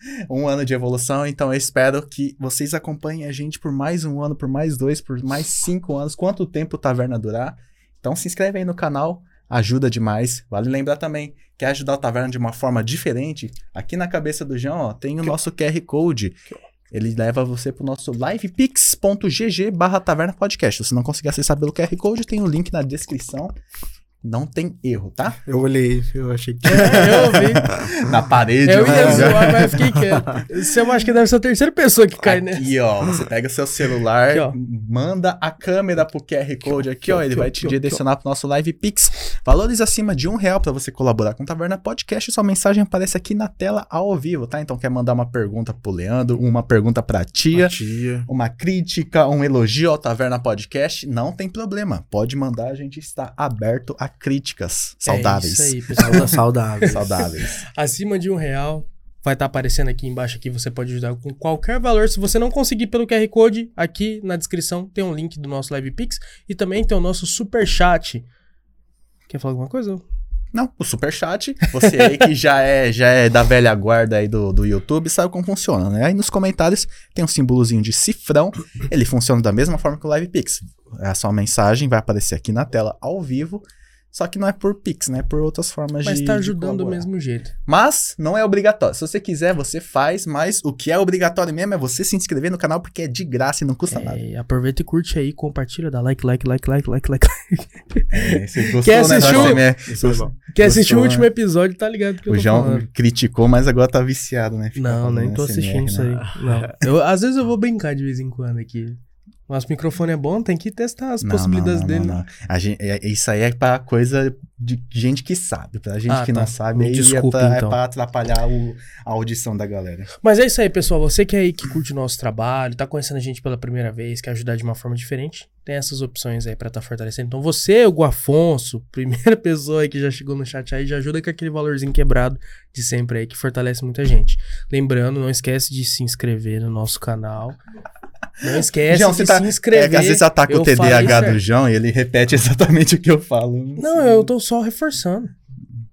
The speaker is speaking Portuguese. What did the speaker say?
um ano de evolução, então eu espero que vocês acompanhem a gente por mais um ano, por mais dois, por mais cinco anos, quanto tempo o Taverna durar. Então se inscreve aí no canal, ajuda demais. Vale lembrar também, quer ajudar o Taverna de uma forma diferente? Aqui na cabeça do João, ó, tem o nosso QR Code. Ele leva você pro nosso livepix.gg barra taverna podcast. Se não conseguir acessar pelo QR Code, tem o link na descrição. Não tem erro, tá? Eu olhei, eu achei que. É, eu ouvi. Na parede. Eu né? ia zoar, mas fiquei quieto. Você eu acho que deve ser a terceira pessoa que cai, né? Aqui, ó, você pega o seu celular, Aqui, manda a câmera pro QR Code aqui, ó, ele aqui, vai te aqui, direcionar pro nosso Live Pix. Valores acima de um real pra você colaborar com o Taverna Podcast. Sua mensagem aparece aqui na tela ao vivo, tá? Então quer mandar uma pergunta pro Leandro, uma pergunta pra tia, Tia. uma crítica, um elogio ao Taverna Podcast, não tem problema. Pode mandar, a gente está aberto a críticas saudáveis. É isso aí, pessoal. Sauda- Saudável. Saudáveis. Acima de um real. Vai estar aparecendo aqui embaixo aqui, você pode ajudar com qualquer valor. Se você não conseguir pelo QR Code, aqui na descrição tem um link do nosso Live Pix e também tem o nosso Super Chat. Quer falar alguma coisa? Não, o superchat, você aí que já é, já é da velha guarda aí do, do YouTube, sabe como funciona, né? Aí nos comentários tem um símbolozinho de cifrão, ele funciona da mesma forma que o Live Pix. A sua mensagem vai aparecer aqui na tela ao vivo, só que não é por Pix, né? É por outras formas Mas de tá de ajudando do mesmo jeito. Mas não é obrigatório. Se você quiser, você faz, mas o que é obrigatório mesmo é você se inscrever no canal porque é de graça e não custa nada. É, aproveita e curte aí, compartilha, dá like, like, like, like, like, like. É, você gostou, Quer né, assistir o- CMR? Isso é. Quer assistir o Gostou, último né? episódio, tá ligado que eu O tô João falando. criticou, mas agora tá viciado, né? Fica Não, nem tô SMR, assistindo isso né? aí. Não. Eu, às vezes eu vou brincar de vez em quando aqui. Nosso microfone é bom, tem que testar as Não, possibilidades não, não, dele. não, não. Gente, é- isso aí é pra coisa de gente que sabe. Pra gente Ah, que tá. não sabe, Me aí desculpe, é, pra, então. é pra atrapalhar o- a audição da galera. Mas é isso aí, pessoal. Você que é aí que curte o nosso trabalho, tá conhecendo a gente pela primeira vez, quer ajudar de uma forma diferente, tem essas opções aí pra estar tá fortalecendo. Então você, o Afonso, primeira pessoa aí que já chegou no chat aí, já ajuda com aquele valorzinho quebrado de sempre aí, que fortalece muita gente. Lembrando, não esquece de se inscrever no nosso canal. Não esquece João, de você tá- se inscrever. É que às vezes ataca o TDAH do. João e ele repete exatamente o que eu falo. Não, eu tô só reforçando.